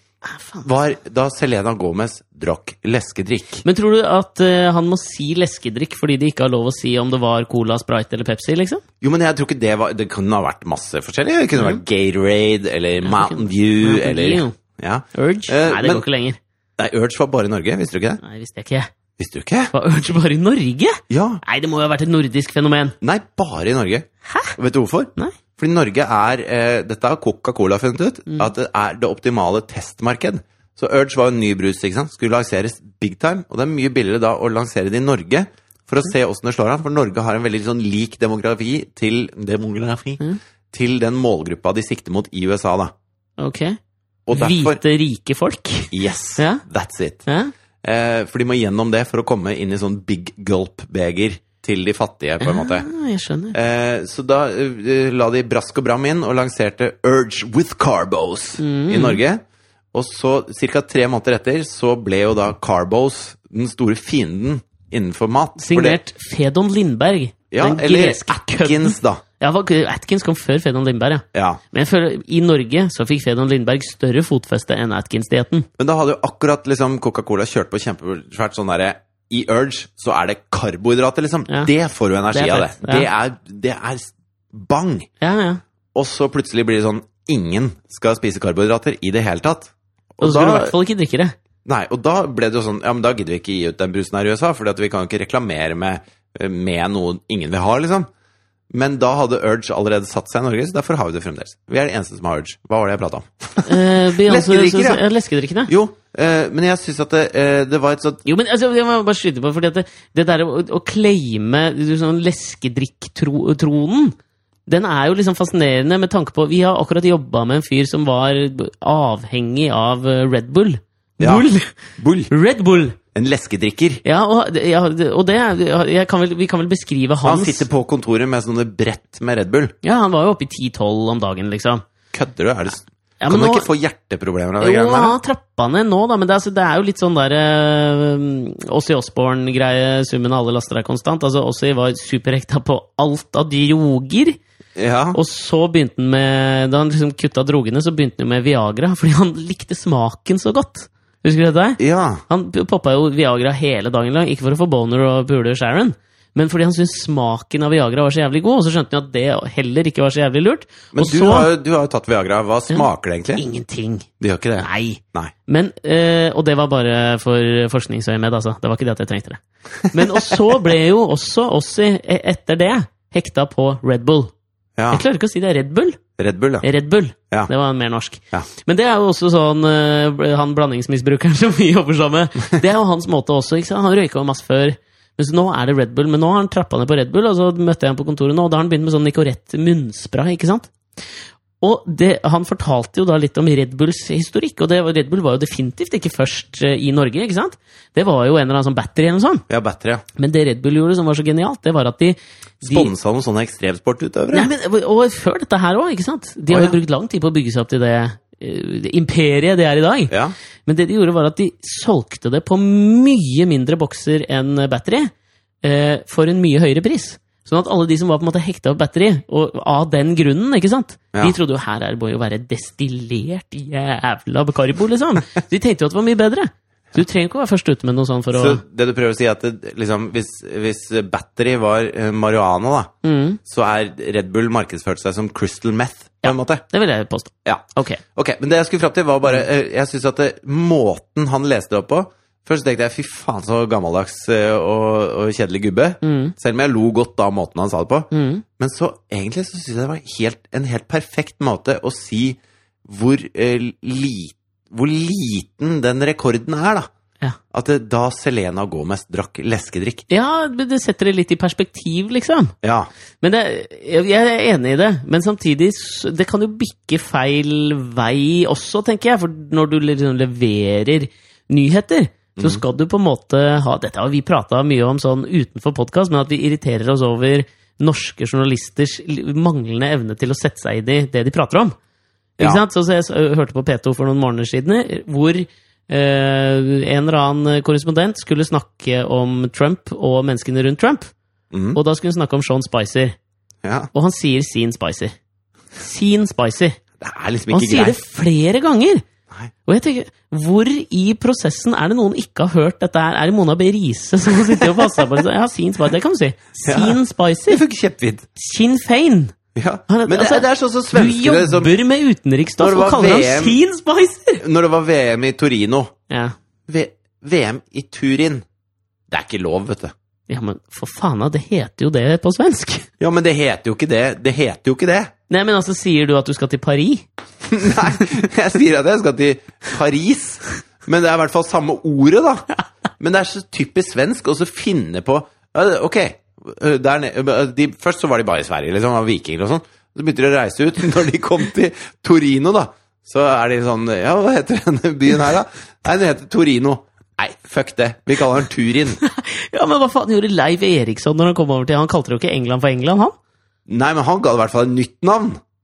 var da Selena Gomez drakk leskedrikk. Men tror du at eh, han må si leskedrikk fordi de ikke har lov å si om det var Cola, Sprite eller Pepsi? liksom? Jo, men jeg tror ikke det var Det kunne ha vært masse forskjellig. Det kunne vært Gatorade eller Mountain Mm. kunne- View Mountain eller Dew. ja. Urge? Eh, Nei, det men- går ikke lenger. Nei, Urge var bare i Norge, visste du ikke det? Nei, visste jeg ikke. Visste du ikke? Var Urge bare i Norge? Ja. Nei, det må jo ha vært et nordisk fenomen. Nei, bare i Norge. Hæ? Vet du hvorfor? Nei. Fordi Norge er eh, Dette har Coca-Cola funnet ut. Mm. At det er det optimale testmarked. Så Urge var jo en ny brus. ikke sant? Skulle lanseres big time. Og det er mye billigere da å lansere det i Norge for å Mm. se åssen det slår an. For Norge har en veldig sånn lik demografi til Demografi? Mm. Til den målgruppa de sikter mot i USA, da. Ok. Og derfor Hvite, rike folk? Yes! Ja. That's it. Ja? Eh, for de må gjennom det for å komme inn i sånn big gulp-beger til de fattige, på en måte. Ah, jeg skjønner. Eh, så da eh, la de brask og bram inn og lanserte Urge with Carbos Mm. i Norge. Og så ca. tre måneder etter så ble jo da Carbos den store fienden innenfor mat. For det- Signert Fedon Lindberg. ja, den eller greske kødden. Atkins, da. Ja, hva- Atkins kom før Fedon Lindberg, ja. Ja. Men jeg føler, i Norge så fikk Fedon Lindberg større fotfeste enn Atkins-dietten. Men da hadde jo akkurat liksom Coca-Cola kjørt på kjempesvært sånn derre I Urge så er det karbohydrater, liksom. Ja. Det får du energi Det er av, det. fett, ja. Det, er, det er s- bang! Ja, ja. Og så plutselig blir det sånn Ingen skal spise karbohydrater i det hele tatt. Og så skulle du i hvert fall ikke drikke det. Nei, og da ble det jo sånn Ja, men da gidder vi ikke gi ut den brusen her i USA, for vi kan jo ikke reklamere med, eh, med noe ingen vil ha, liksom. Men da hadde Urge allerede satt seg i Norge, så derfor har vi det fremdeles. Vi er de eneste som har Urge. Hva var det jeg prata om? Eh, Beyoncé- Leskedrikker, ja. ja. Leskedrikkene. Jo, eh, men jeg syns at det, eh, det var et sånt Jo, men altså, jeg må bare skyte på, fordi at det, det der å, å claime du, sånn leskedrikk-tronen den er jo liksom fascinerende med tanke på Vi har akkurat jobba med en fyr som var avhengig av eh, Red Bull. Ja. Bull! Bull. Red Bull! En leskedrikker. Ja, og, ja, og det er- jeg kan vel, Vi kan vel beskrive Han hans sitter på kontoret med sånne brett med Red Bull. Ja, Han var jo oppe i 10-12 om dagen, liksom. Kødder du? Er det, s- Ja, kan men du nå- ikke få hjerteproblemer av de Jo, greiene han her? har trappa ned nå, da, men det er, altså- det er jo litt sånn der uh, Ossi Osborn-greie. Summen av alle laster er konstant. Altså, Ossi var superhekta på alt av droger. Ja. Og så begynte han med Da han liksom kutta drogene, så begynte han jo med Viagra, fordi han likte smaken så godt. Husker du dette? her? ja. Han poppa jo Viagra hele dagen lang, ikke for å få boner og pule Sharon. Men fordi han syntes smaken av Viagra var så jævlig god, og så skjønte han at det heller ikke var så jævlig lurt. Men og du, så har, jo- du har jo tatt Viagra. Hva smaker det egentlig? Ingenting. Det gjør ikke det? Nei. Nei. Men, eh, og det var bare for forskningsøyemed, altså. Det var ikke det at jeg trengte det. Men og så ble jo også Ossi e- etter det hekta på Red Bull. Ja. Jeg klarer ikke å si det. Red Bull? Red Bull, ja. Red Bull. Ja. Det var mer norsk. Ja. Men det er jo også sånn eh, bl- Han blandingsmisbrukeren som vi jobber sammen med, det er jo hans måte også. ikke sant? Han røyka jo masse før. Men så nå er det Red Bull, men nå har han trappa ned på Red Bull, og så møtte jeg ham på kontoret nå, og da har han begynt med sånn Nicorette munnspray, ikke sant? Og det, han fortalte jo da litt om Red Bulls historikk, og det, var- Red Bull var jo definitivt ikke først eh, i Norge, ikke sant? Det var jo en eller annen sånn battery eller noe sånt. Ja, battery, ja. Men det Red Bull gjorde som var så genialt, det var at de, de Sponsa noen sånne ekstremsportutøvere? Nei, men, og- og før dette her òg, ikke sant? De har Å, jo ja. brukt lang tid på å bygge seg opp til det, eh, det imperiet det er i dag. Ja. Men det de gjorde, var at de solgte det på mye mindre bokser enn battery eh, for en mye høyere pris. Sånn at alle de som var på en måte hekta opp battery, og av den grunnen, ikke sant? Ja. De trodde jo her er det bare å være destillert jævla Caribo, liksom. Så de tenkte jo at det var mye bedre. Så du trenger ikke å være først ute med noe sånt for å Så det du prøver å si er at det, liksom, hvis, hvis battery var eh, marihuana, da, Mm. så er Red Bull markedsført seg som crystal meth, på en måte. Det vil jeg påstå. Ja. Ok. Ok, men det jeg skulle fram til, var bare eh, Jeg syns at det, måten han leste det opp på Først tenkte jeg fy faen så gammeldags eh, og, og kjedelig gubbe. Mm. Selv om jeg lo godt av måten han sa det på. Men så egentlig så syns jeg det var helt, en helt perfekt måte å si hvor, eh, li, hvor liten den rekorden er, da. Ja. At det, da Selena Gomez drakk leskedrikk Ja, men det setter det litt i perspektiv, liksom. Ja. Men det, jeg er enig i det, men samtidig s- det kan jo bikke feil vei også, tenker jeg. For når du liksom leverer nyheter, så skal du på en måte ha Dette har vi prata mye om sånn utenfor podkast, men at vi irriterer oss over norske journalisters l- manglende evne til å sette seg inn i det de prater om. Ja. Ikke sant? Så, så jeg s- hørte på P2 for noen måneder siden, hvor eh, en eller annen korrespondent skulle snakke om Trump og menneskene rundt Trump. Mm. Og da skulle hun snakke om Sean Spicer. Ja. Og han sier sin Spicer. Sin Spicer. Det er liksom Han ikke sier det greit. flere ganger! Nei. Og jeg tenker, Hvor i prosessen er det noen ikke har hørt dette her? Er det Mona B. Riise som sitter og passer på? det? Ja, sin Spicer, det kan du si. Sin Det Spicer. funker kjempefint. Sin Fein. Ja. Han- Men det, altså, det er sånn som Du svenskene som jobber med Når utenriksstoff det og var kaller ham VM. sin Spicer! Når det var VM i Torino Ja. v VM i Turin. Det er ikke lov, vet du. ja, men for faen, da, det heter jo det på svensk. Ja, men det heter jo ikke det. Det heter jo ikke det. Nei, men altså, sier du at du skal til Paris? Nei, jeg sier at jeg skal til Paris, men det er i hvert fall samme ordet, da. Men det er så typisk svensk å så finne på ja, det- Ok, øh, der nede øh, de, Først så var de bare i Sverige, liksom, var vikinger og sånn. Så begynte de å reise ut. Når de kom til Torino, da, så er de sånn Ja, hva heter denne byen her, da? Nei, den heter Torino. Nei, fuck det. Vi kaller den Turin. Ja, men hva faen gjorde Leif Eriksson når han kom over til Han kalte det jo ikke England for England, han? Nei, men han ga det i hvert fall et nytt navn.